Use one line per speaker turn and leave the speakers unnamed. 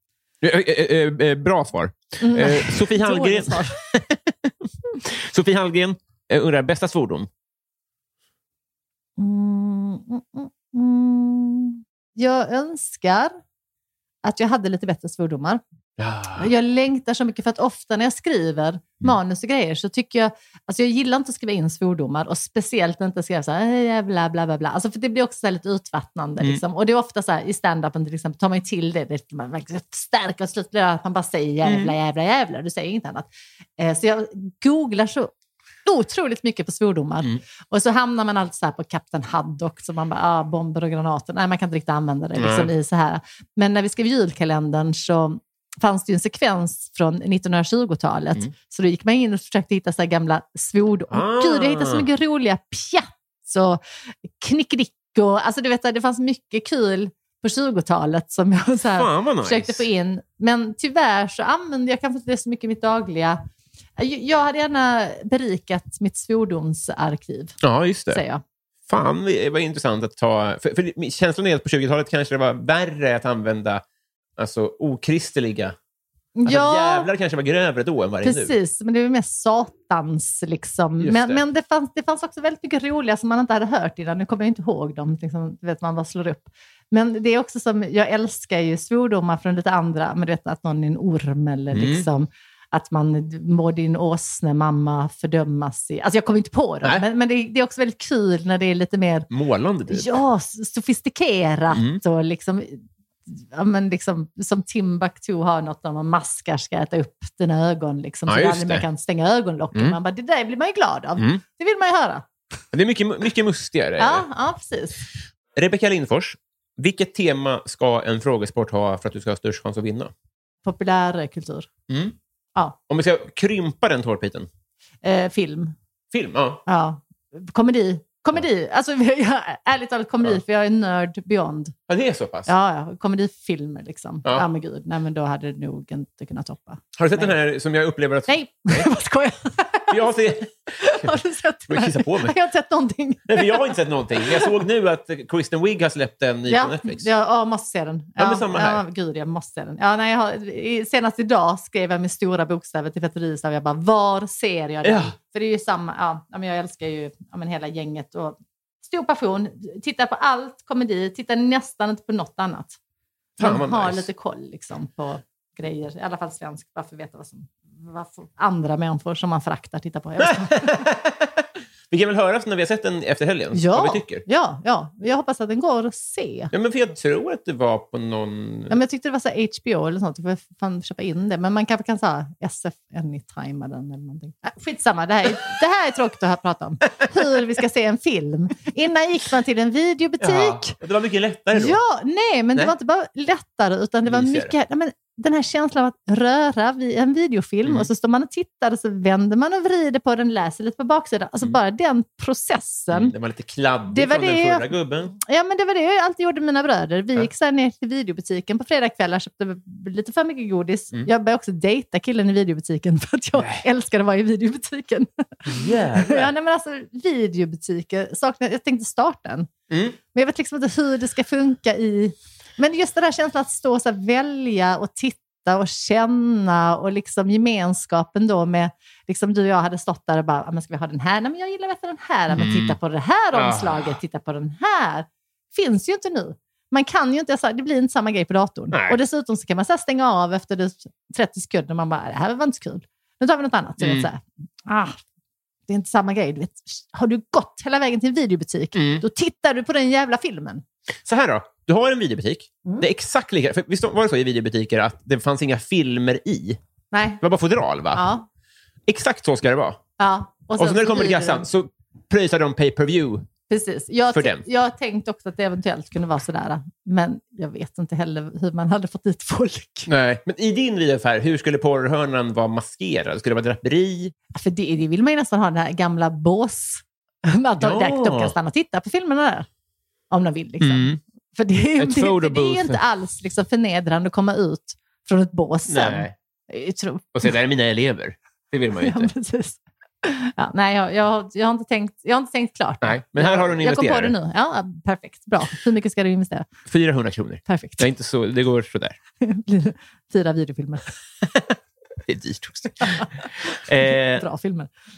Eh, eh, eh, Bra svar.
Mm.
Sofie Hallgren. Sofie Hallgren undrar bästa svordom.
Mm, mm, mm, mm. Jag önskar att jag hade lite bättre svordomar.
Ja.
Jag längtar så mycket för att ofta när jag skriver manus och grejer så tycker jag, alltså jag gillar inte att skriva in svordomar och speciellt inte skriva så här, "Hej, bla bla bla bla. Alltså för det blir också lite utvattnande.
Mm.
Liksom. Och det är ofta så här, i stand-upen till exempel, tar man ju till det, det man verkligen stärker och slutar att man bara säger jävla,
Mm.
jävla, jävla. Du säger inget annat. Eh, så jag googlar så otroligt mycket på svordomar.
Mm.
Och så hamnar man alltid så här på Kapten Haddock, så man bara, ah, bomber och granater. Nej, man kan inte riktigt använda det liksom, i så här. Men när vi skrev julkalendern så fanns det ju en sekvens från 1920-talet.
Mm.
Så då gick man in och försökte hitta så gamla svordomar.
Ah.
Gud, jag hittade så mycket roliga pjats och knickedick. Och, alltså, du vet, det fanns mycket kul på 20-talet som jag så här,
vad nice.
försökte få in. Men tyvärr så använder jag kanske inte det så mycket i mitt dagliga. Jag hade gärna berikat mitt svordomsarkiv,
Ja, just det.
säger jag.
Fan, det var intressant att ta... För, för känslan är att på 20-talet kanske det var värre att använda alltså, okristliga... Alltså, Jävlar kanske var grövre då än vad det är nu.
Precis, men det var mer satans. Liksom.
Just
Men,
det.
men det, fanns, det fanns också väldigt mycket roliga som man inte hade hört innan. Nu kommer jag inte ihåg dem, liksom, vet, man bara slår upp. Men det är också som, jag älskar ju svordomar från lite andra, men du vet att någon är en orm eller
Mm.
liksom att man må din åsne mamma fördömas. I, alltså jag kommer inte på dem,
Nej.
men, men det, är- det är också väldigt kul när det är lite mer
Målande typ.
Ja, sofistikerat
Mm.
och liksom, ja, men liksom, som Timbuktu har något där man maskar ska äta upp dina ögon. Liksom,
Ja,
så mer
det.
kan stänga ögonlocken.
Mm.
Man bara, det där blir man ju glad av.
Mm.
Det vill man ju höra.
Det är mycket, mycket mustigare.
Ja, ja, precis.
Rebecka Lindfors, vilket tema ska en frågesport ha för att du ska ha störst chans att vinna?
Populärkultur.
Mm.
Ja.
Om vi ska krympa den tårtbiten.
Eh, film.
Film, ja.
Ja. Komedi. Komedi. Alltså, jag, ärligt talat komedi,
Ja.
för jag är nörd beyond.
Ja. Det är så pass.
Ja, ja. Komedifilmer liksom.
Ja.
Ja. men gud. Nej, men då hade det nog inte kunnat toppa.
Har du sett den här som jag upplever att...
Nej, jag skojar.
För Jag har, sett...
Har du sett den här?
kissar på mig.
Jag har inte sett någonting.
Nej, för jag har inte sett någonting. Jag såg nu att Kristen Wiig har släppt en ny på
Ja,
Netflix.
ja, ja, måste se den.
Ja, men samma här.
Ja, gud, jag måste se den. Ja, nej, jag har, senast idag skrev jag med stora bokstäver till Petter. Jag bara, var ser jag den?
Ja.
För det är ju samma, ja, ja, men jag älskar ju ja, men hela gänget. Och stor passion, tittar på allt komedi, tittar nästan inte på något annat. Man har
nice.
lite koll liksom, på grejer, i alla fall svensk, bara för att veta vad, som, vad andra människor som man föraktar tittar på.
Vi kan väl höras när vi har sett den efter helgen,
ja,
vad vi tycker.
ja, ja, jag hoppas att den går att se.
Ja, men för jag tror att det var på någon...
Ja, men jag tyckte det var så HBO eller sånt. Jag får fan köpa in det. Men man kanske kan säga SF Anytime den eller någonting. Äh, skitsamma, det här, är, det här är tråkigt att prata om. Hur vi ska se en film. Innan gick man till en videobutik.
Ja, det var mycket lättare då.
Ja, nej, men
Nej.
det var inte bara lättare, utan det var mycket... Ja, men den här känslan av att röra vid en videofilm
Mm.
och så står man och tittar och så vänder man och vrider på den, läser lite på baksidan. Alltså bara den processen.
Mm, Den var lite kladdig
Det var
från den
det.
förra gubben.
Ja, men det var det jag alltid gjorde med mina bröder. Vi
Ja.
gick så ner till videobutiken på fredagskvällar, köpte lite för mycket godis.
Mm.
Jag började också dejta killen i videobutiken för att jag
Nej.
älskade att vara i videobutiken.
Jävlar.
ja, nej, men alltså, videobutiker, saknar, jag tänkte starta en.
Mm.
Men jag vet liksom inte hur det ska funka i... Men just den här känslan att stå och så välja och titta och känna och liksom gemenskapen då med, liksom du och jag hade stått där och bara, "Ah, men ska vi ha den här? Nej, men jag gillar bättre den här. "Ja, Men
Mm.
titta på det här
Ah.
omslaget, titta på den här. Finns ju inte nu. Man kan ju inte, sa, det blir inte samma grej på datorn.
Nej.
Och dessutom så kan man så stänga av efter det 30 sekunder och man bara, det här var inte så kul. Nu tar vi något annat. Så
Mm.
så ah, det är inte samma grej. Du vet, har du gått hela vägen till en videobutik,
Mm.
då tittar du på den jävla filmen.
Så här då. Du har en videobutik.
Mm.
Det är exakt lika... För visst var det så i videobutiker att det fanns inga filmer i?
Nej.
Det var bara fodral, va?
Ja.
Exakt så ska det vara.
ja.
Och så när det kommer till kassan så pröjsar de pay per view.
Precis. Jag,
för den.
jag har tänkt också att det eventuellt kunde vara sådär, men jag vet inte heller hur man hade fått dit folk.
Nej. Men i din videoaffär, hur skulle porrhörnan vara maskerad? Skulle det vara draperi?
För det, det vill man ju nästan ha, den här gamla bås. Att de,
Ja.
de kan stanna och titta på filmerna där. Om de vill. Liksom.
Mm.
För det,
Ett
det,
photo
det, det är inte alls liksom förnedrande att komma ut från ett bås sen.
Nej.
Jag tror,
Och säga, det här är mina elever. Det vill man ju
ja,
inte.
precis. Ja, nej, jag, jag, har- jag, har inte tänkt, jag har inte tänkt klart.
Nej, men här har du en
Jag kom på det
investerare.
nu. Ja, perfekt. Bra. Hur mycket ska du investera?
400 kronor.
Perfekt.
Det, är inte så, det går sådär.
Fyra videofilmer.
Det är dyrt också. eh,
Bra filmer.